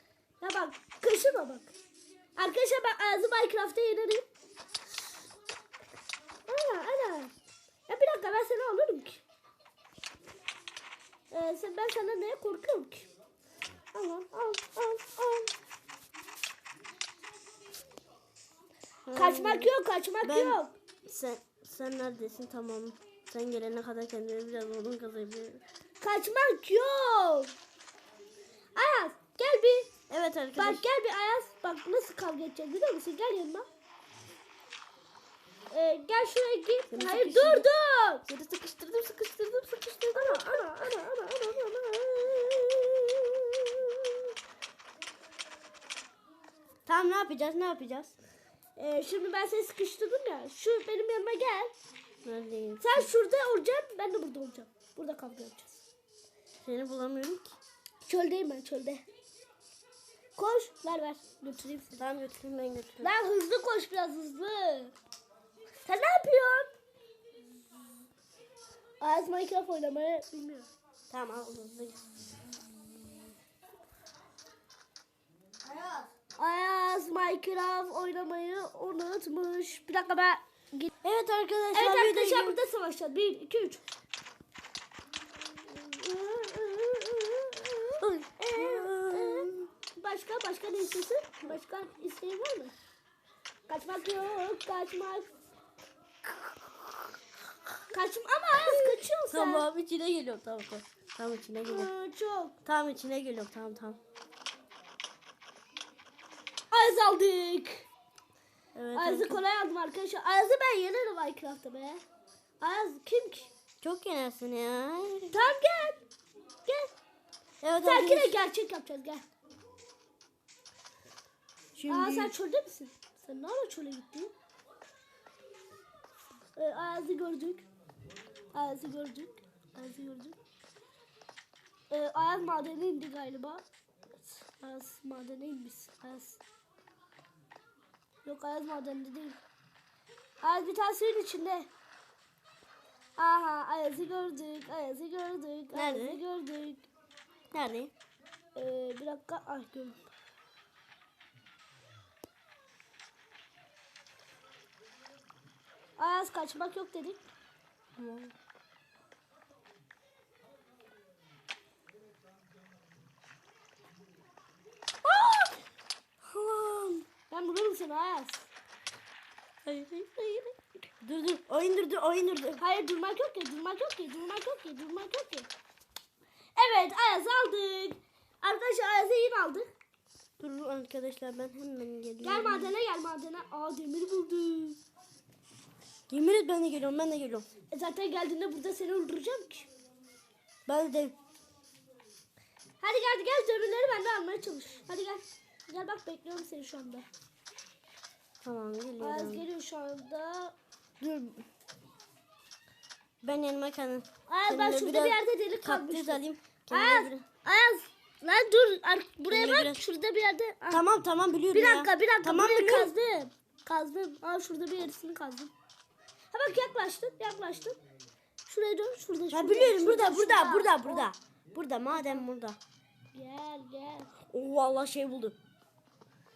Ya bak kaşıma bak. Arkadaşlar ben Ayaz'ı Minecraft'ta yenerim. Ana ana. Ya bir dakika ben seni alırım ki. Ee, sen, ben senden neye korkuyorum ki? Al al al al al. Kaçmak yok kaçmak Ben- yok. Sen sen neredesin? Tamam. Sen gelene kadar kendime biraz odun kazayabilirim. Kaçmak yok. Ayaz gel bir. Evet arkadaşlar. Bak gel bir Ayaz. Bak nasıl kavga edeceğiz biliyor musun? Gel yanıma. Ee, gel şuraya git. Seni Hayır sıkıştırdım. dur dur. Seni sıkıştırdım sıkıştırdım sıkıştırdım. Ana ana ana ana ana ana. Tamam ne yapacağız ne yapacağız? Ee, şimdi ben seni sıkıştırdım ya. Şu benim yanıma gel. Neredeyim? Sen şurada olacaksın. Ben de burada olacağım. Burada kavga edeceğiz. Seni bulamıyorum ki. Çöldeyim ben çölde. Koş. Ver ver. Götüreyim seni. Tamam götüreyim ben götüreyim. Lan hızlı koş biraz hızlı. Sen ne yapıyorsun? Ayaz Minecraft oynamayı bilmiyor. Tamam al hızlı git. Ayaz Minecraft oynamayı unutmuş. Bir dakika ben... Evet arkadaşlar. Evet arkadaşlar burada savaşacağız. 1, 2, 3. Başka başka ne istiyorsun? Başka isteğin var mı? Kaçmak yok, kaçmak. Kaçma ama Ayaz kaçıyorsun sen. Tamam içine geliyor tamam tamam. Tamam içine geliyor. Aa, Çok. Tamam içine geliyor tamam tamam. Ayaz aldık. Evet. Ayaz'ı kolay aldım arkadaşlar. Ayaz'ı ben yenerim Minecraft'ta be. Ayaz kim ki? Çok yenersin ya. Tamam gel. Gel. Evet Sakin arkadaşlar. gerçek yapacağız gel. Şimdi Aa sen çölde misin? Sen ne ara çöle gittin? Ee, Ayaz'ı gördük. Ayaz'ı gördük. Ayaz'ı gördük. Ee, Ayaz madene indi galiba. Ayaz madene inmiş. Ayaz. Yok Ayaz madende değil. Ayaz bir tane suyun içinde. Aha Ayaz'ı gördük. Ayaz'ı gördük. Nerede? Ayaz'ı gördük. neredeyim? Ee, bir dakika. Ay gördüm. Ayaz kaçmak yok dedik. Tamam. Ayaz. Hayır, hayır, hayır. Dur dur. Oyun durdu, oyun durdu. Hayır durmak yok ki, durmak yok ki, durmak yok ki, durmak yok ki. Evet Ayaz aldık. Arkadaşlar Ayaz'ı yine aldık. Dur arkadaşlar ben hemen geliyorum. Gel madene gel madene. Aa demir bulduk. Yemin et ben de geliyorum, ben de geliyorum. E zaten geldiğinde burada seni öldüreceğim ki. Ben de Hadi gel gel demirleri benden almaya çalış. Hadi gel. Gel bak bekliyorum seni şu anda. Tamam Ayaz geliyorum. geliyor şu anda. Dur. Ben yanıma kendim. Ayaz ben şurada bir yerde delik kalmıştım. alayım. Ayaz, Ayaz. Lan dur. Buraya Kendine bak. biraz- Şurada bir yerde. Ah, Tamam tamam biliyorum bir ya. dakika bir dakika. Tamam Burayı biliyorum. kazdım. Kazdım. Aa şurada bir yerisini kazdım. Ha bak yaklaştın. Yaklaştın. Şuraya dön. Şurada. şurada Ya biliyorum şurada, burada burada şurada. burada burada. Burada madem burada. Gel gel. Oo vallahi şey buldum.